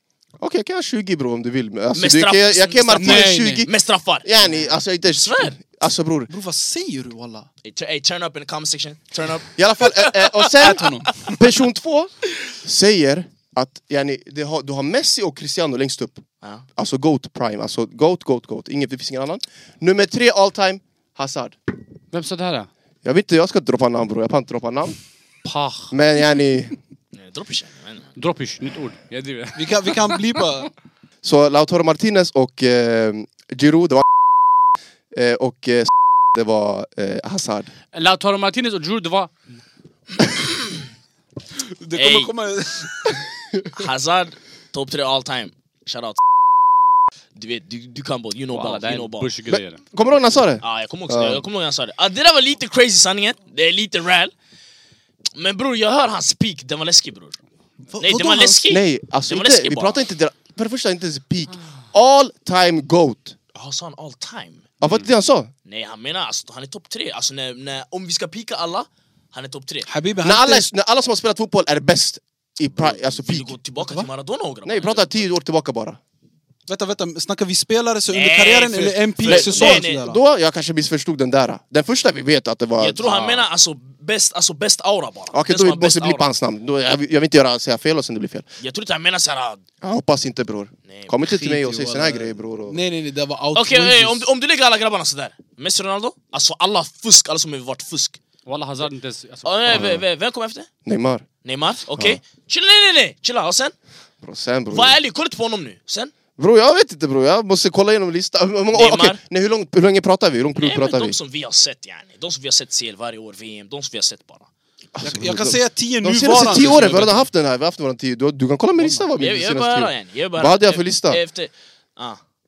Okej, jag kan ha 20 bror om du vill. Men Alltså, Med du, straff- kan, jag, jag kan ge med straff- Martinez Nej, nej. 20. Med straffar! Yani, alltså inte... Svär. Alltså bror. Bror vad säger du walla? Ey, tu- ey, turn up in the comment section, turn up! I alla fall, eh, eh, och sen Ät honom. person två säger att yani, det har, du har Messi och Cristiano längst upp. Ja. Alltså GOAT prime, alltså GOAT, GOAT, GOAT. Ingen, det finns ingen annan. Nummer tre all time, Hazard. Vem sa det här? Jag vet inte, jag ska inte droppa namn bror, jag kan inte droppa namn. Pach. Men yani, Nej, Dropp i kärnan, jag vet inte. Droppish, nytt ord. Jag driver. Vi kan, vi kan blipa. så Lautaro Martinez och eh, Giroud, det var eh, och eh, det var eh, Hazard. Lautaro Martinez och Giroud, det var... Det Ey. kommer komma... Hazard, top 3 all time. Shout out. Du vet, du, du kan boll, you know Walla, ball, det you här är know en ball. Ah, bush-grej. Kommer du ihåg när han sa det? Ja, jag kommer också Ja. jag kommer ihåg han sa det. Ah, det där var lite crazy sanningen, det är lite räl. Men bror, jag hör hans peak, den var läskig bror. Va- Nej, vadå den var han- läskig! Nej, alltså Det var inte, läskigt vi bara. pratar inte där. För det första inte ens peak. All time GOAT. Ja, Ah, sa han all time? Ja, vad det han sa? Nej, han menar alltså, han är topp tre. Alltså, när, när, om vi ska pika alla, han är topp tre. Habibi, han När alla, inte- är- när alla som har spelat fotboll är bäst i pri- alltså Mm. Vill du peak. gå tillbaka till Maradona och grabbar? Nej, vi pratar tio år tillbaka bara. Vänta, vänta. Snackar vi spelare så under Nej, karriären för- eller en för- peak-säsong? nej, nej. sådär? Då, jag kanske missförstod den där. Den första vi vet att det var... Jag tror han menar alltså bäst, alltså, bäst aura bara. uh, Okej, Den som då har måste bäst vi blipa aura. hans namn. Då, jag, vill- jag vill inte göra, säga fel och sen det blir fel. Jag tror inte han menar ah, såhär... Jag hoppas inte bror. Nej, Kom inte till skit mig i och säg vad såna här det- grejer bror. Och... Nej, nej, nej. Det var Okej, outrageous. ey, om, du- om du lägger alla grabbarna sådär. Messi och Ronaldo, alltså alla fusk, alla som har varit fusk. Walla Hazard inte ens... alltså, Ja, nej, v- v- vem kom efter? Neymar. Neymar? Okej. Chilla, nej, nej, nej! Chilla, och sen? Bror, sen bror. Var ärlig, kolla inte på honom nu. Sen? Bror, jag vet inte bror. Jag måste kolla igenom listan. Hur många år- Neymar. Okej, nej, hur, långt, hur länge pratar vi? Hur långt Nej, men pratar vi? de som vi har sett yani. De som vi har sett CL varje år, VM, de som vi har sett bara. Alltså, Jag kan bror, säga tio De nuvarande. senaste tio åren, vi har snubbar. redan haft den här, vi har haft våran tio, du, du kan kolla min lista vad min Jag, jag senaste bara tio höra yani. Jag bara, Vad hade jag för lista? Efter... Ah.